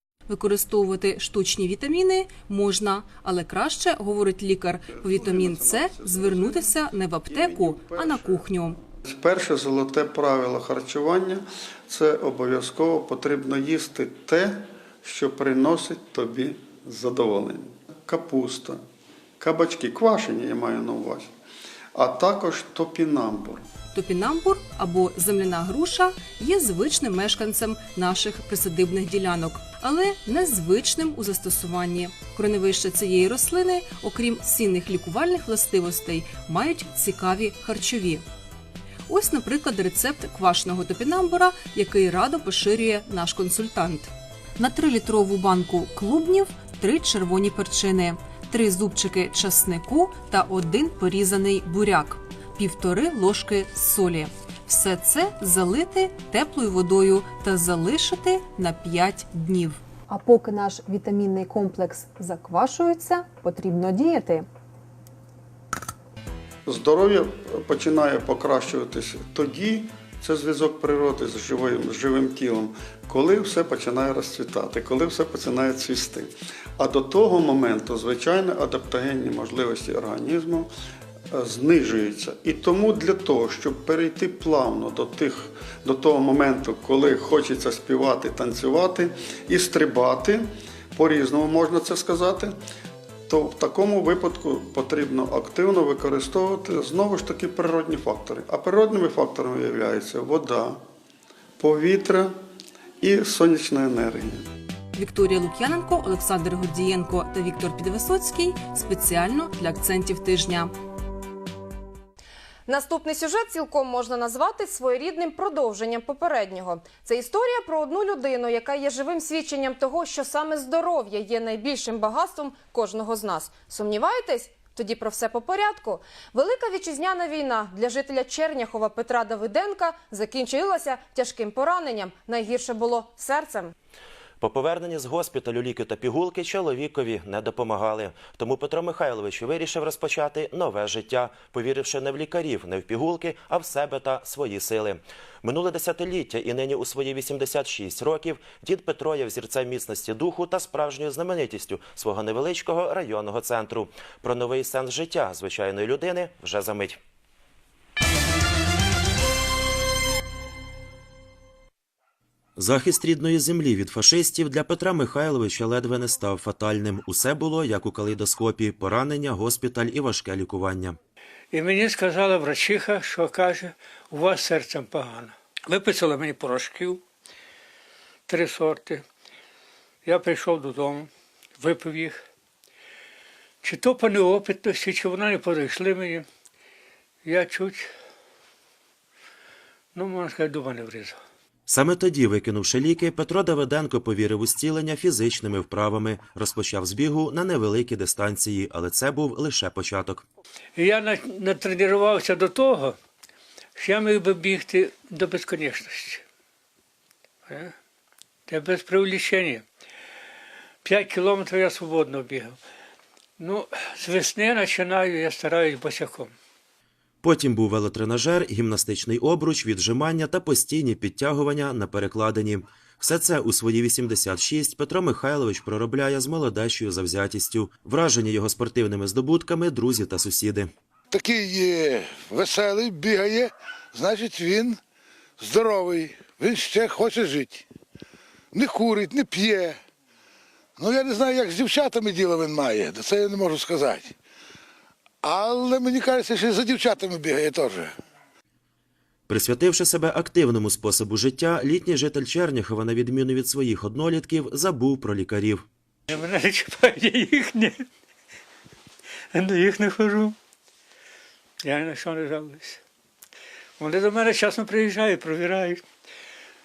Використовувати штучні вітаміни можна, але краще, говорить лікар, по вітамін С звернутися не в аптеку, а на кухню. Перше золоте правило харчування це обов'язково потрібно їсти те, що приносить тобі задоволення. Капуста, кабачки, квашені, я маю на увазі, а також топінамбур. Топінамбур або земляна груша є звичним мешканцем наших присадибних ділянок, але незвичним у застосуванні. Кореневища цієї рослини, окрім цінних лікувальних властивостей, мають цікаві харчові. Ось, наприклад, рецепт квашеного топінамбура, який радо поширює наш консультант. На 3-літрову банку клубнів три червоні перчини, три зубчики часнику та один порізаний буряк, півтори ложки солі. Все це залити теплою водою та залишити на 5 днів. А поки наш вітамінний комплекс заквашується, потрібно діяти. Здоров'я починає покращуватися тоді, це зв'язок природи з живим, з живим тілом, коли все починає розцвітати, коли все починає цвісти. А до того моменту, звичайно, адаптогенні можливості організму е, знижуються. І тому для того, щоб перейти плавно до, тих, до того моменту, коли хочеться співати, танцювати і стрибати, по-різному можна це сказати, то в такому випадку потрібно активно використовувати знову ж таки природні фактори. А природними факторами є вода, повітря і сонячна енергія. Вікторія Лук'яненко, Олександр Гордієнко та Віктор Підвисоцький спеціально для акцентів тижня. Наступний сюжет цілком можна назвати своєрідним продовженням попереднього. Це історія про одну людину, яка є живим свідченням того, що саме здоров'я є найбільшим багатством кожного з нас. Сумніваєтесь? Тоді про все по порядку. Велика вітчизняна війна для жителя Черняхова Петра Давиденка закінчилася тяжким пораненням. Найгірше було серцем. По поверненні з госпіталю ліки та пігулки чоловікові не допомагали. Тому Петро Михайлович вирішив розпочати нове життя, повіривши не в лікарів, не в пігулки, а в себе та свої сили. Минуле десятиліття і нині у свої 86 років дід Петро є взірцем міцності духу та справжньою знаменитістю свого невеличкого районного центру. Про новий сенс життя звичайної людини вже за мить. Захист рідної землі від фашистів для Петра Михайловича ледве не став фатальним. Усе було як у калейдоскопі: поранення, госпіталь і важке лікування. І мені сказала врачиха, що каже, у вас серцем погано. Виписали мені порошків, три сорти. Я прийшов додому, випив їх. Чи то по неопитності, чи вона не подійшли мені. Я чуть, ну, можна сказати, дуба не врізав. Саме тоді, викинувши ліки, Петро Давиденко повірив у зцілення фізичними вправами, розпочав збігу на невеликі дистанції, але це був лише початок. Я натренувався до того, що я міг би бігти до безконечності. Е? Це без привлічення. П'ять кілометрів я свободно бігав. Ну, з весни починаю, я стараюсь босяком. Потім був велотренажер, гімнастичний обруч, віджимання та постійні підтягування на перекладині. Все це у свої 86 Петро Михайлович проробляє з молодечою завзятістю. Вражені його спортивними здобутками друзі та сусіди. такий е, веселий, бігає, значить він здоровий, він ще хоче жити. Не курить, не п'є. Ну я не знаю, як з дівчатами діло він має, до це я не можу сказати. Але мені кажеться, що і за дівчатами бігає теж. Присвятивши себе активному способу життя, літній житель Черняхова, на відміну від своїх однолітків, забув про лікарів. Мене не чіпають, я їх не, до їх не хожу. Я ні на що не жалуюся. Вони до мене часом приїжджають, провірають.